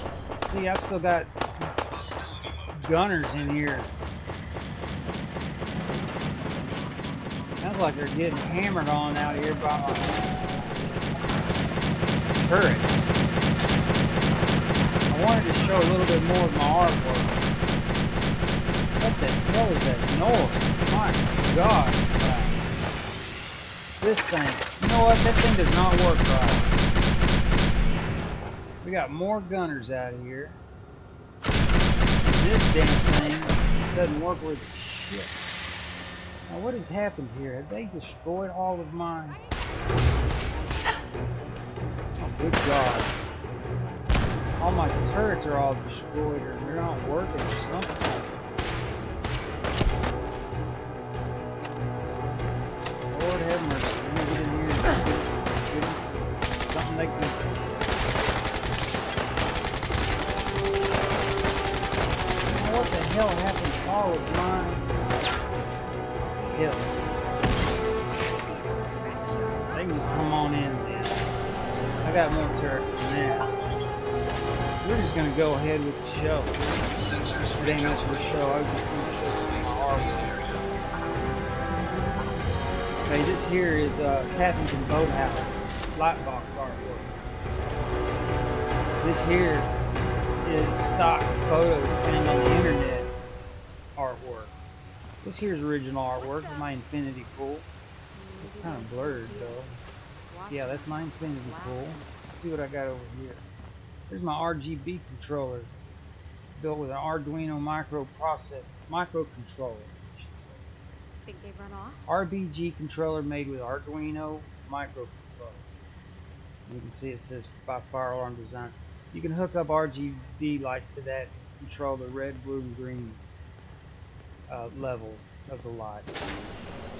see, I've still got gunners in here. Sounds like they're getting hammered on out here by my turrets. I wanted to show a little bit more of my artwork. What the hell is that noise? My God. This thing. You know what? That thing does not work right. We got more gunners out of here. This damn thing doesn't work worth shit. Now what has happened here? Have they destroyed all of mine? Oh good god. All my turrets are all destroyed or they're not working or something. Lord have mercy. Hell happened to all of mine? Hill. They can just come on in then. I got more turrets than that. We're just gonna go ahead with the show. It ain't much of a show, I was just gonna show some artwork. Okay, this here is uh, Tappington Boathouse Lightbox artwork. This here is stock photos found on the internet. This here's original artwork. My infinity pool. It's kind of blurred though. Yeah, that's my infinity pool. Let's see what I got over here. Here's my RGB controller. Built with an Arduino microprocessor, microcontroller, I should say. Think they've run off? RBG controller made with Arduino microcontroller. You can see it says by Fire Alarm Design. You can hook up RGB lights to that, control the red, blue, and green uh, levels of the light.